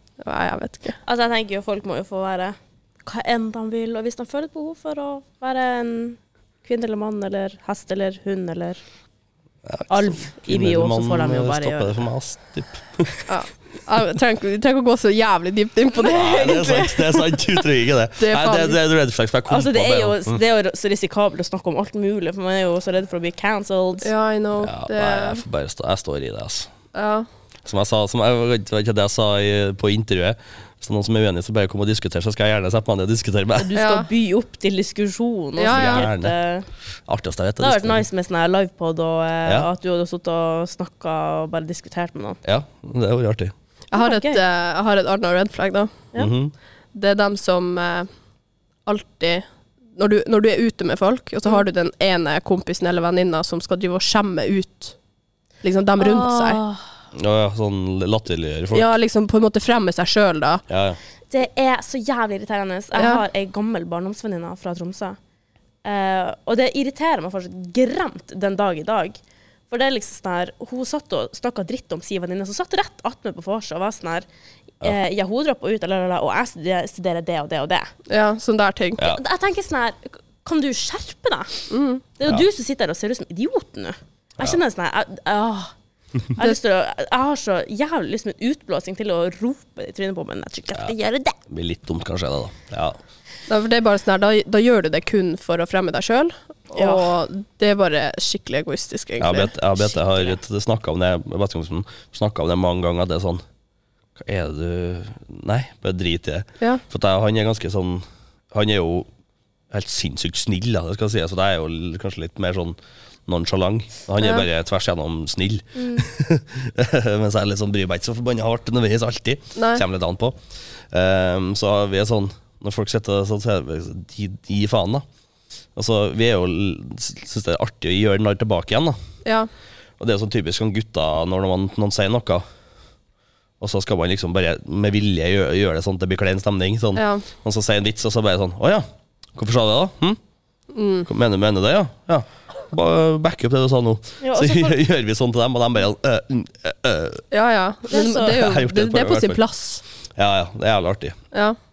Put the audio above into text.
Nei, jeg vet ikke. Altså, jeg tenker jo folk må jo få være hva enn de vil, og hvis de føler et behov for å være en kvinne eller mann eller hest eller hund eller alv i bio, så får de jo bare gjøre Stopper eh, det det. for meg, ass. Typ. Ja. Jeg trenger, ikke- vi trenger ikke å gå så jævlig dypt inn på det, Nei, det er egentlig. sant. det er sant, Du trenger ikke det. Det er Nei, det, faen- det er en red flags. for jeg kom Altså, det på er jo Mm. det er jo så risikabelt å snakke om alt mulig, for man er jo så redd for å bli cancelled. Ja, I know. ja, nei, eh, jeg, Det, får bare stå, jeg står i det, altså. ja. Som jeg sa, som jeg, det var ikke det jeg sa i, på intervjuet. Hvis det er noen som er uenig, så bare kom og diskuter, så skal jeg gjerne sette meg ned og diskutere med Du deg. skal Ja. by opp til diskusjon. Og Ja, ja. sikkert, eh, Artigst jeg vet. Det er hadde vært diskutere. nice med sånn her livepod, og eh, Ja. at du hadde sittet og snakka og bare diskutert med noen. Ja, det hadde vært artig. Jeg har Ja, et, gøy. eh, jeg har et annet red flag, da. Ja. Mhm. Det er dem som eh, alltid når du, når du er ute med folk, og så har du den ene kompisen eller venninna som skal drive og skjemme ut liksom dem rundt seg. Åh, Ja, ja, sånn latterliggjøre folk. Ja. Ja, liksom på en måte fremme seg sjøl, da. Ja, Det er så jævlig irriterende. Jeg Ja. har ei gammel barndomsvenninne fra Tromsø. Eh, og det irriterer meg fortsatt gremt den dag i dag. For det er liksom sånn her, Hun satt og snakka dritt om si venninne, som satt rett attmed på vorset og var sånn her eh, Ja, hun droppa ut, la, la, la, og jeg studerer, studerer det og det og det. Ja, sånn der ting. Ja. Jeg tenker sånn her k- Kan du skjerpe deg? Det er jo Ja. du som sitter her og ser ut som idioten nå. Jeg kjenner sånn her jeg, åh. jeg, har lyst til å, jeg har så jævlig lyst med en utblåsning til å rope det i trynet på meg, men jeg tror ikke jeg skal gjøre det. Det blir litt dumt, kanskje, det, da. Ja. Nei, for det er bare sånn her, da, da gjør du det kun for å fremme deg sjøl, og Ja. det er bare skikkelig egoistisk, Jeg egentlig. vet, jeg vet jeg har snakka om det jeg vet ikke om jeg snakket om det mange ganger, at det er sånn Hva er det du Nei, bare drit i det. Ja, For at jeg, han er ganske sånn Han er jo helt sinnssykt snill, da, det skal jeg si. Så det er jo l- kanskje litt mer sånn nonchalant. Han er Ja. Mm. bare tvers igjennom snill. Mens jeg er litt sånn bryr meg ikke så forbanna hardt underveis, alltid. Nei. Kommer litt an på. Ehm, så vi er sånn Når folk sitter sånn, så er vi sånn, gi, gi faen, da. Altså, vi er jo syns det er artig å gjøre narr tilbake igjen, da. ja, Og det er sånn typisk sånn gutter når man, noen sier noe, og så skal man liksom bare med vilje gjøre, gjøre det sånn at det blir klein stemning. Sånn. ja. Og så sier en vits, og så bare sånn Å ja, hvorfor sa du det, da? Hm? Mm. Hva Mener du mener det, ja? ja. Bare Back up det du sa nå. Ja, og så så folk- gjør vi sånn til dem, og de bare sånn, «Øh, mm, øh, øh». ja, ja. Men så- det er Jeg har jo gjort det, det et det er par på sin ganger. plass. Ja ja, det er jævlig artig. Altså, Ja.